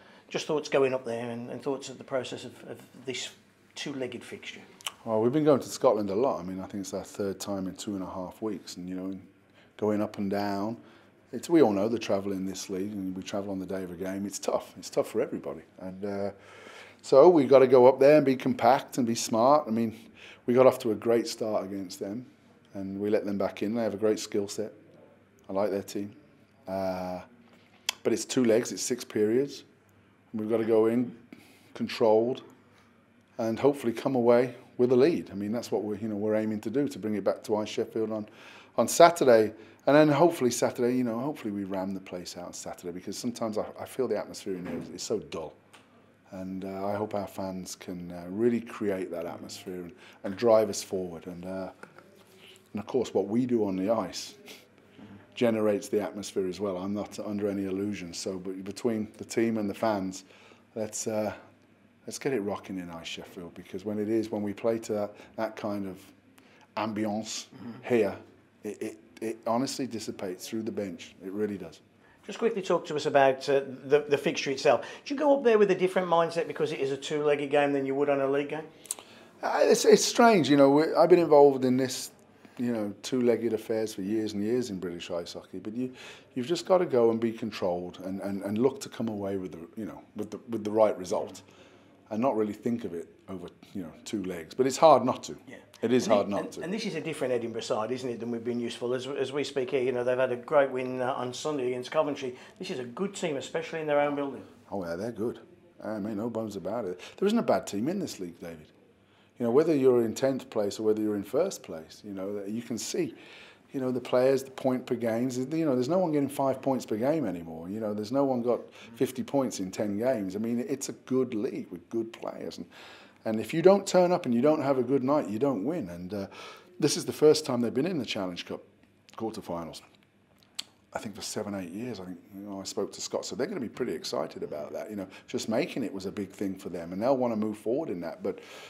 just thoughts going up there and, and thoughts of the process of, of this two legged fixture. Well, we've been going to Scotland a lot. I mean, I think it's our third time in two and a half weeks, and you know, going up and down. It's, we all know the travel in this league, and we travel on the day of a game. It's tough. It's tough for everybody, and uh, so we've got to go up there and be compact and be smart. I mean, we got off to a great start against them, and we let them back in. They have a great skill set. I like their team, uh, but it's two legs. It's six periods. We've got to go in controlled, and hopefully come away with a lead. I mean, that's what we're you know we're aiming to do to bring it back to Ice Sheffield on on Saturday, and then hopefully Saturday. You know, hopefully we ram the place out on Saturday because sometimes I, I feel the atmosphere in here is so dull and uh, I hope our fans can uh, really create that atmosphere and, and drive us forward. And, uh, and of course, what we do on the ice generates the atmosphere as well. I'm not under any illusions. So, but between the team and the fans, let's uh, let's get it rocking in Ice Sheffield because when it is, when we play to that, that kind of ambience mm -hmm. here, it, it, it honestly dissipates through the bench. It really does. Just quickly talk to us about uh, the, the fixture itself. Do you go up there with a different mindset because it is a two-legged game than you would on a league game? Uh, it's, it's strange, you know. I've been involved in this, you know, two-legged affairs for years and years in British ice hockey. But you, you've just got to go and be controlled and, and, and look to come away with the, you know, with the with the right result, and not really think of it over, you know, two legs. But it's hard not to. Yeah. It is and hard it, not and, to. And this is a different Edinburgh side, isn't it, than we've been useful. As, as we speak here, you know, they've had a great win uh, on Sunday against Coventry. This is a good team, especially in their own building. Oh, yeah, they're good. I mean, no bones about it. There isn't a bad team in this league, David. You know, whether you're in 10th place or whether you're in first place, you know, you can see, you know, the players, the point per games. You know, there's no one getting five points per game anymore. You know, there's no one got 50 points in 10 games. I mean, it's a good league with good players. And and if you don't turn up and you don't have a good night, you don't win. And uh, this is the first time they've been in the Challenge Cup quarterfinals. I think for seven, eight years. I think you know, I spoke to Scott, so they're going to be pretty excited about that. You know, just making it was a big thing for them, and they'll want to move forward in that. But